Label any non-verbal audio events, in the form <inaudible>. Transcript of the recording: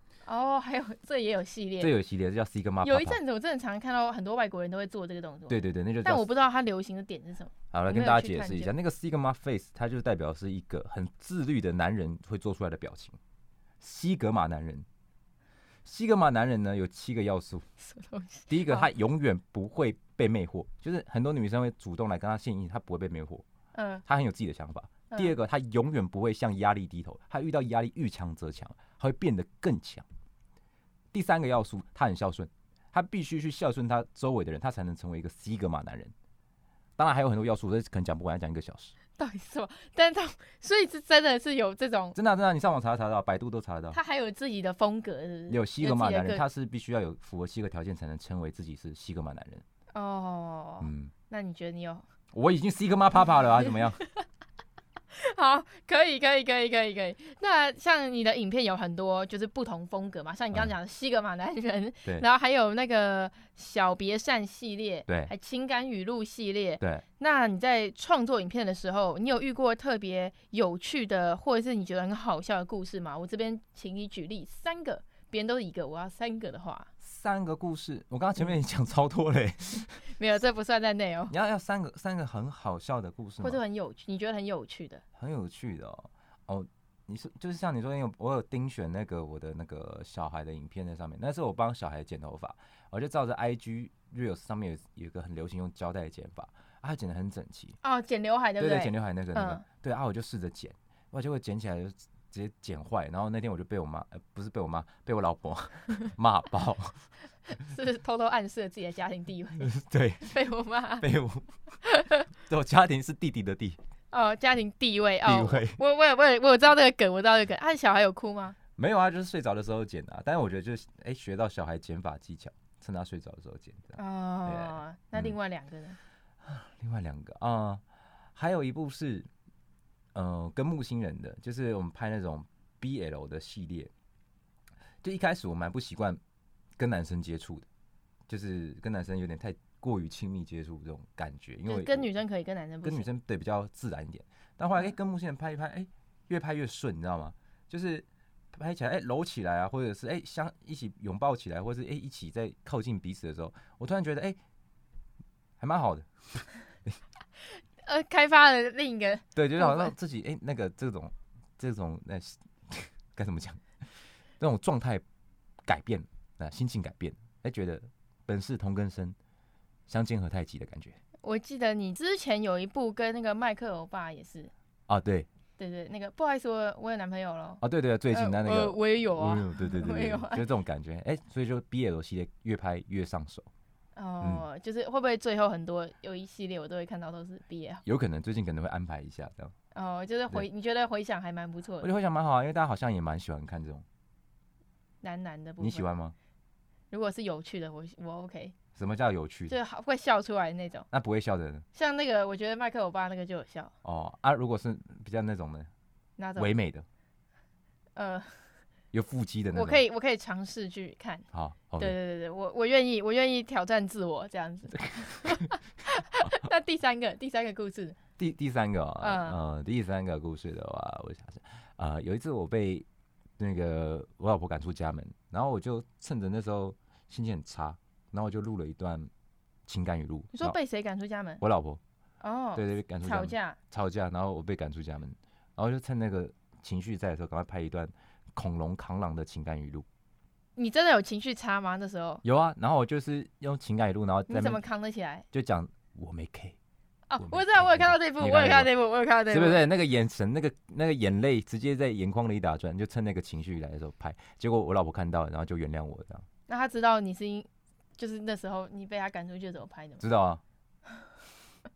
哦，还有这也有系列，这有系列，这叫 Sigma。有一阵子我真的常看到很多外国人都会做这个动作。对对对，那就。但我不知道它流行的点是什么。好，来跟大家解释一下，那个 Sigma Face，它就是代表是一个很自律的男人会做出来的表情。西格玛男人，西格玛男人呢有七个要素。什么东西？第一个，他永远不会被魅惑，就是很多女生会主动来跟他献殷，他不会被魅惑。嗯。他很有自己的想法。第二个，他永远不会向压力低头，他遇到压力遇强则强，他会变得更强。第三个要素，他很孝顺，他必须去孝顺他周围的人，他才能成为一个西格玛男人。当然还有很多要素，这可能讲不完，要讲一个小时。到底是什么？但是他所以是真的是有这种，真的、啊、真的、啊，你上网查查到，百度都查得到。他还有自己的风格是是？有西格玛男人，他是必须要有符合七个条件才能称为自己是西格玛男人。哦，嗯，那你觉得你有？我已经西格玛啪啪了啊，怎么样？<laughs> <laughs> 好，可以，可以，可以，可以，可以。那像你的影片有很多就是不同风格嘛，像你刚刚讲的西格玛男人，嗯、对，然后还有那个小别善系列，对，还情感语录系列，对。那你在创作影片的时候，你有遇过特别有趣的，或者是你觉得很好笑的故事吗？我这边请你举例三个，别人都是一个，我要三个的话。三个故事，我刚刚前面已经讲超多嘞，<laughs> 没有，这不算在内哦。你要要三个三个很好笑的故事吗？或者很有趣，你觉得很有趣的？很有趣的哦，哦，你是就是像你说，有我有盯选那个我的那个小孩的影片在上面，那是我帮小孩剪头发，我就照着 IG Reels 上面有有一个很流行用胶带剪法，啊，他剪得很整齐。哦，剪刘海对不对？对对，剪刘海那个那个，嗯、对啊，我就试着剪，我结果剪起来就直接剪坏，然后那天我就被我妈，呃，不是被我妈，被我老婆 <laughs> 骂爆。<laughs> 是是偷偷暗示了自己的家庭地位？<laughs> 对，被我妈，被我，我家庭是弟弟的弟。哦，家庭地位哦，地位。我我我我知道这个梗，我知道这个梗。啊，小孩有哭吗？没有啊，就是睡着的时候剪的。但是我觉得就是，哎，学到小孩剪法技巧，趁他睡着的时候剪的。哦，那另外两个呢？另外两个啊，还有一部是，嗯，跟木星人的，就是我们拍那种 BL 的系列。就一开始我蛮不习惯。跟男生接触的，就是跟男生有点太过于亲密接触这种感觉，因为跟女生可以，跟男生不跟女生对比较自然一点。但后来哎、欸，跟木星人拍一拍，哎、欸，越拍越顺，你知道吗？就是拍起来哎，搂、欸、起来啊，或者是哎相、欸、一起拥抱起来，或者是哎、欸、一起在靠近彼此的时候，我突然觉得哎、欸，还蛮好的。呃，开发了另一个对，就是好像自己哎、欸、那个这种这种那该怎么讲，这种状态改变。那心情改变，哎，觉得本是同根生，相煎何太急的感觉。我记得你之前有一部跟那个麦克欧巴也是啊，对，对对，那个不好意思，我我有男朋友了。啊，对对，最近的那个、呃、我也有啊，对对对对，<laughs> 就这种感觉，哎，所以就 BL 系列越拍越上手。哦，嗯、就是会不会最后很多有一系列我都会看到都是毕业有可能最近可能会安排一下这样。哦，就是回你觉得回想还蛮不错的。我觉得回想蛮好啊，因为大家好像也蛮喜欢看这种男男的部分。你喜欢吗？如果是有趣的，我我 OK。什么叫有趣的？就是好会笑出来的那种。那不会笑的人？像那个，我觉得麦克欧巴那个就有笑。哦啊，如果是比较那种的，那种唯美的？呃，有腹肌的那种。我可以，我可以尝试去看。好，okay、对对对对，我我愿意，我愿意挑战自我这样子。<laughs> 那第三个，第三个故事。第第三个、哦，嗯、呃，第三个故事的话，我想想，啊、呃，有一次我被那个我老婆赶出家门，然后我就趁着那时候心情很差，然后我就录了一段情感语录。你说被谁赶出家门？我老婆。哦，对对，赶出家门。吵架。吵架，然后我被赶出家门，然后就趁那个情绪在的时候，赶快拍一段恐龙扛狼的情感语录。你真的有情绪差吗？那时候？有啊，然后我就是用情感语录，然后你怎么扛得起来？就讲我没 K。哦，我知道，我有看到这一部，我有看到这一部，我有看到这一部，是不是？那个眼神，那个那个眼泪，直接在眼眶里打转，就趁那个情绪来的时候拍。结果我老婆看到，然后就原谅我这样。那他知道你是因，就是那时候你被他赶出去的时候拍的吗？知道啊。